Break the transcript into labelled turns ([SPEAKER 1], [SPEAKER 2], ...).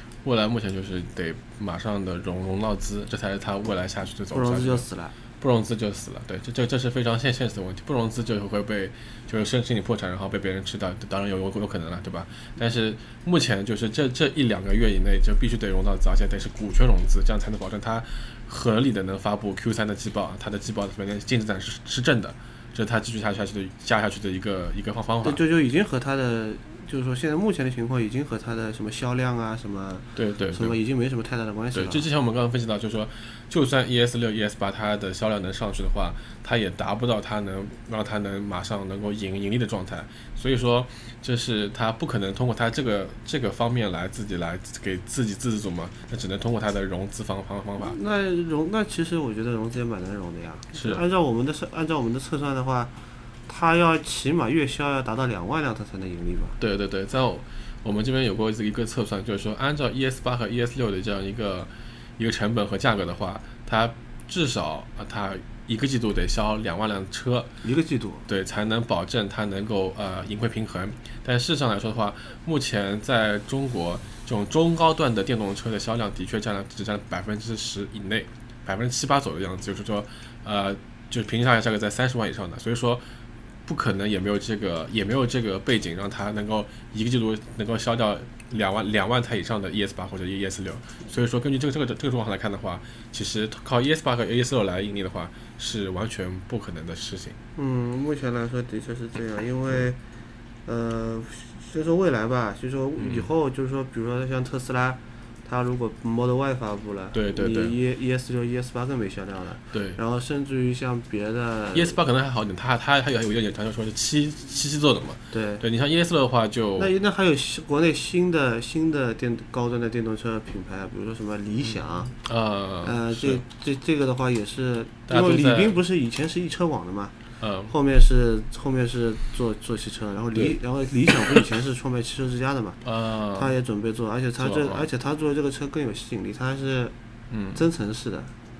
[SPEAKER 1] 未来目前就是得马上的融融到资，这才是他未来下去的走
[SPEAKER 2] 不
[SPEAKER 1] 下
[SPEAKER 2] 融资
[SPEAKER 1] 去
[SPEAKER 2] 就
[SPEAKER 1] 的。
[SPEAKER 2] 死了。
[SPEAKER 1] 不融资就死了，对，这这这是非常现现实的问题。不融资就会被就是申请你破产，然后被别人吃掉，当然有有有可能了，对吧？但是目前就是这这一两个月以内就必须得融到资，而且得是股权融资，这样才能保证它合理的能发布 Q 三的季报，它的季报里面的净资产是是正的，这是它继续下下去的下下去的一个一个方方法
[SPEAKER 2] 对，。就就已经和它的，就是说现在目前的情况已经和它的什么销量啊，什么
[SPEAKER 1] 对对
[SPEAKER 2] 什
[SPEAKER 1] 对
[SPEAKER 2] 么已经没什么太大的关系
[SPEAKER 1] 对，
[SPEAKER 2] 了。
[SPEAKER 1] 就之前我们刚刚分析到，就是说，就算 ES 六、ES 八它的销量能上去的话，它也达不到它能让它能马上能够盈盈利的状态。所以说，这是它不可能通过它这个这个方面来自己来给自己自己组嘛，那只能通过它的融资方方方法。
[SPEAKER 2] 那融那其实我觉得融资也蛮难融的呀。
[SPEAKER 1] 是
[SPEAKER 2] 按照我们的测按照我们的测算的话，它要起码月销要达到两万辆，它才能盈利吧？
[SPEAKER 1] 对对对，在我我们这边有过一个测算，就是说按照 ES 八和 ES 六的这样一个一个成本和价格的话，它至少啊它一个季度得销两万辆车。
[SPEAKER 2] 一个季度。
[SPEAKER 1] 对，才能保证它能够呃盈亏平衡。但事实上来说的话，目前在中国这种中高段的电动车的销量的确占了只占百分之十以内，百分之七八左右的样子，就是说呃就是平均下来价格在三十万以上的，所以说。不可能，也没有这个，也没有这个背景，让它能够一个季度能够销掉两万两万台以上的 ES 八或者 ES 六。所以说，根据这个这个这个状况来看的话，其实靠 ES 八和 ES 六来盈利的话，是完全不可能的事情。
[SPEAKER 2] 嗯，目前来说的确是这样，因为，呃，就说未来吧，就说
[SPEAKER 1] 嗯
[SPEAKER 2] 以后就是说，比如说像特斯拉，它如果 Model Y 发布了，
[SPEAKER 1] 对对对
[SPEAKER 2] 你 E E S 六 E S 八更没销量了，
[SPEAKER 1] 对，
[SPEAKER 2] 然后甚至于像别的
[SPEAKER 1] ES E 八可能还好一点，它它还有有一点，它就说是七七七座的嘛。
[SPEAKER 2] 对，
[SPEAKER 1] 对你像 ES 六的话就，
[SPEAKER 2] 那那还有新国内新的新的电高端的电动车品牌，啊比如说什么理想，
[SPEAKER 1] 呃
[SPEAKER 2] 呃，
[SPEAKER 1] 是
[SPEAKER 2] 这这这个的话也是，
[SPEAKER 1] 大家
[SPEAKER 2] 因为
[SPEAKER 1] 都
[SPEAKER 2] 李
[SPEAKER 1] 在
[SPEAKER 2] 斌不是以前是一车网的嘛，
[SPEAKER 1] 呃
[SPEAKER 2] 后面是后面是做做汽车，然后理然后理想不是以前是创办汽车之家的嘛，他
[SPEAKER 1] 呃
[SPEAKER 2] 也准备做，而且他
[SPEAKER 1] 做
[SPEAKER 2] 这
[SPEAKER 1] 了啊
[SPEAKER 2] 而且他做的这个车更有吸引力，它是
[SPEAKER 1] 嗯
[SPEAKER 2] 增程式的，